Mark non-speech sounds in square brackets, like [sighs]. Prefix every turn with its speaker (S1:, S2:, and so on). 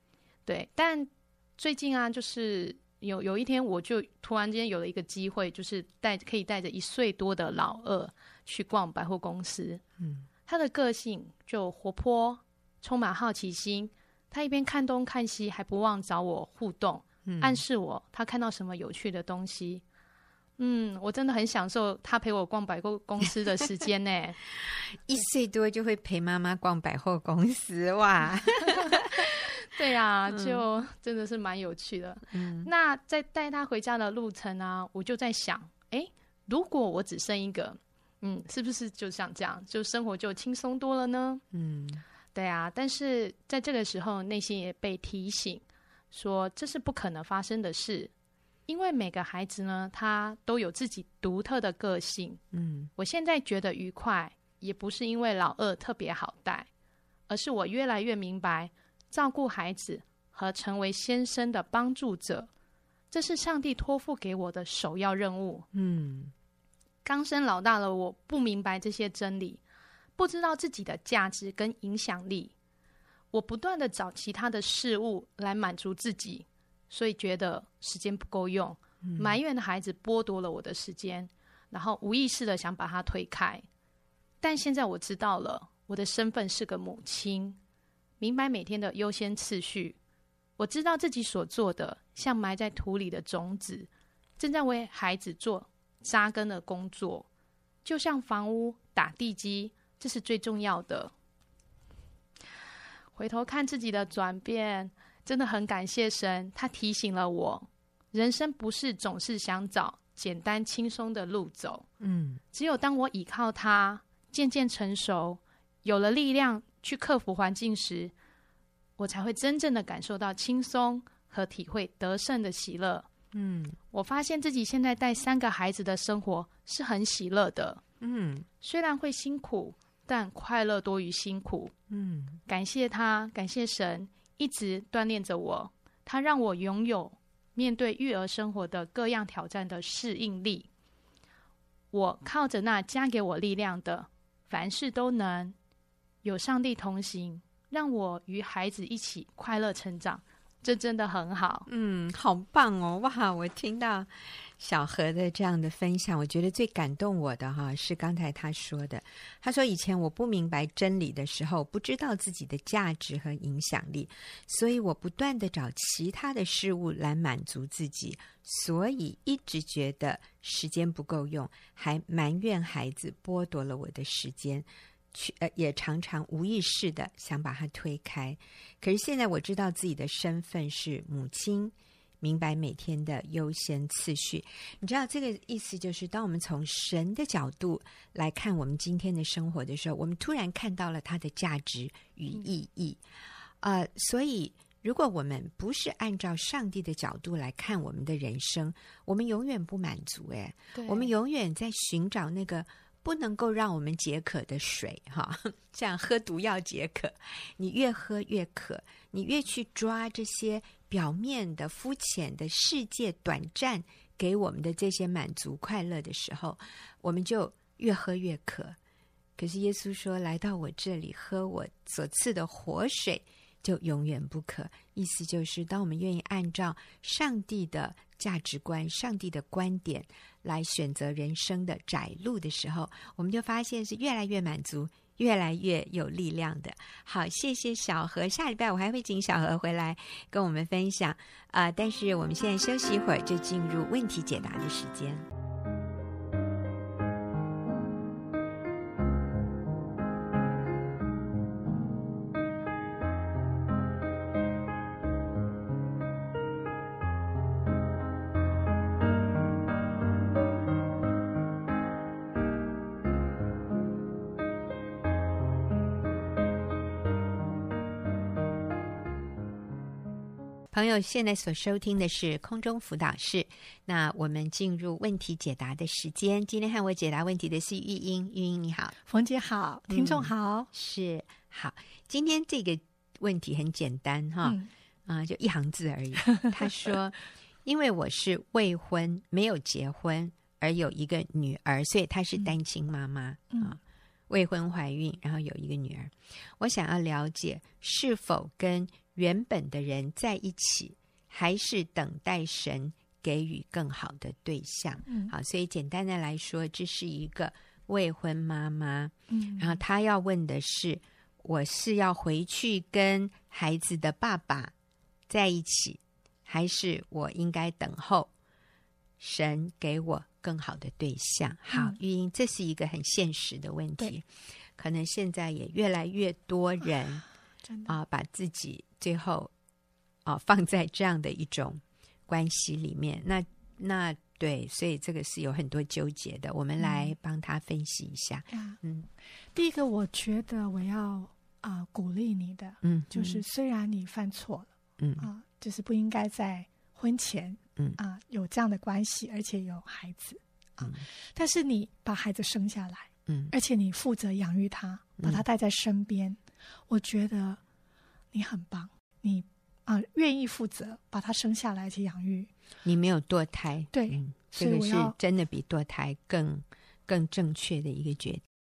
S1: 对。但最近啊，就是有有一天，我就突然间有了一个机会，就是带可以带着一岁多的老二去逛百货公司。嗯，他的个性就活泼，充满好奇心。他一边看东看西，还不忘找我互动，嗯、暗示我他看到什么有趣的东西。嗯，我真的很享受他陪我逛百货公司的时间呢。[laughs]
S2: 一岁多就会陪妈妈逛百货公司，哇！[laughs]
S1: 对呀、啊，就真的是蛮有趣的。嗯，那在带他回家的路程啊，我就在想，哎，如果我只生一个，嗯，是不是就像这样，就生活就轻松多了呢？嗯。对啊，但是在这个时候，内心也被提醒说，这是不可能发生的事，因为每个孩子呢，他都有自己独特的个性。嗯，我现在觉得愉快，也不是因为老二特别好带，而是我越来越明白，照顾孩子和成为先生的帮助者，这是上帝托付给我的首要任务。嗯，刚生老大的，我不明白这些真理。不知道自己的价值跟影响力，我不断的找其他的事物来满足自己，所以觉得时间不够用，嗯、埋怨的孩子剥夺了我的时间，然后无意识的想把他推开。但现在我知道了，我的身份是个母亲，明白每天的优先次序。我知道自己所做的像埋在土里的种子，正在为孩子做扎根的工作，就像房屋打地基。这是最重要的。回头看自己的转变，真的很感谢神，他提醒了我，人生不是总是想找简单轻松的路走。嗯，只有当我依靠他，渐渐成熟，有了力量去克服环境时，我才会真正的感受到轻松和体会得胜的喜乐。嗯，我发现自己现在带三个孩子的生活是很喜乐的。嗯，虽然会辛苦。但快乐多于辛苦。嗯，感谢他，感谢神，一直锻炼着我。他让我拥有面对育儿生活的各样挑战的适应力。我靠着那加给我力量的，凡事都能。有上帝同行，让我与孩子一起快乐成长，这真的很好。
S2: 嗯，好棒哦！哇，我听到小何的这样的分享，我觉得最感动我的哈是刚才他说的。他说：“以前我不明白真理的时候，不知道自己的价值和影响力，所以我不断地找其他的事物来满足自己，所以一直觉得时间不够用，还埋怨孩子剥夺了我的时间。”去呃，也常常无意识的想把它推开。可是现在我知道自己的身份是母亲，明白每天的优先次序。你知道这个意思就是，当我们从神的角度来看我们今天的生活的时候，我们突然看到了它的价值与意义。呃，所以如果我们不是按照上帝的角度来看我们的人生，我们永远不满足。哎，我们永远在寻找那个。不能够让我们解渴的水，哈，像喝毒药解渴，你越喝越渴，你越去抓这些表面的、肤浅的世界、短暂给我们的这些满足、快乐的时候，我们就越喝越渴。可是耶稣说：“来到我这里，喝我所赐的活水，就永远不渴。”意思就是，当我们愿意按照上帝的价值观、上帝的观点。来选择人生的窄路的时候，我们就发现是越来越满足，越来越有力量的。好，谢谢小何。下礼拜我还会请小何回来跟我们分享啊、但是我们现在休息一会儿，就进入问题解答的时间。友，现在所收听的是空中辅导室。那我们进入问题解答的时间。今天和我解答问题的是玉英，玉英你好，
S3: 冯姐好，听众好，
S2: 嗯、是好。今天这个问题很简单哈，啊、嗯呃，就一行字而已。[laughs] 他说：“因为我是未婚，没有结婚，而有一个女儿，所以她是单亲妈妈啊、嗯呃，未婚怀孕，然后有一个女儿。我想要了解是否跟。”原本的人在一起，还是等待神给予更好的对象。嗯，好，所以简单的来说，这是一个未婚妈妈。嗯，然后她要问的是：我是要回去跟孩子的爸爸在一起，还是我应该等候神给我更好的对象？好，玉英，这是一个很现实的问题。可能现在也越来越多人 [sighs] 啊，把自己。最后，哦，放在这样的一种关系里面，那那对，所以这个是有很多纠结的。我们来帮他分析一下。
S3: 嗯，嗯，第一个，我觉得我要啊、呃、鼓励你的，嗯，就是虽然你犯错了，嗯。啊、呃，就是不应该在婚前，嗯。啊、呃、有这样的关系，而且有孩子啊、但是你把孩子生下来，嗯，而且你负责养育他，把他带在身边，嗯、我觉得你很棒。你啊，愿意负责把他生下来去养育，
S2: 你没有堕胎，
S3: 对，
S2: 嗯、这个是真的比堕胎更更正确的一个决定。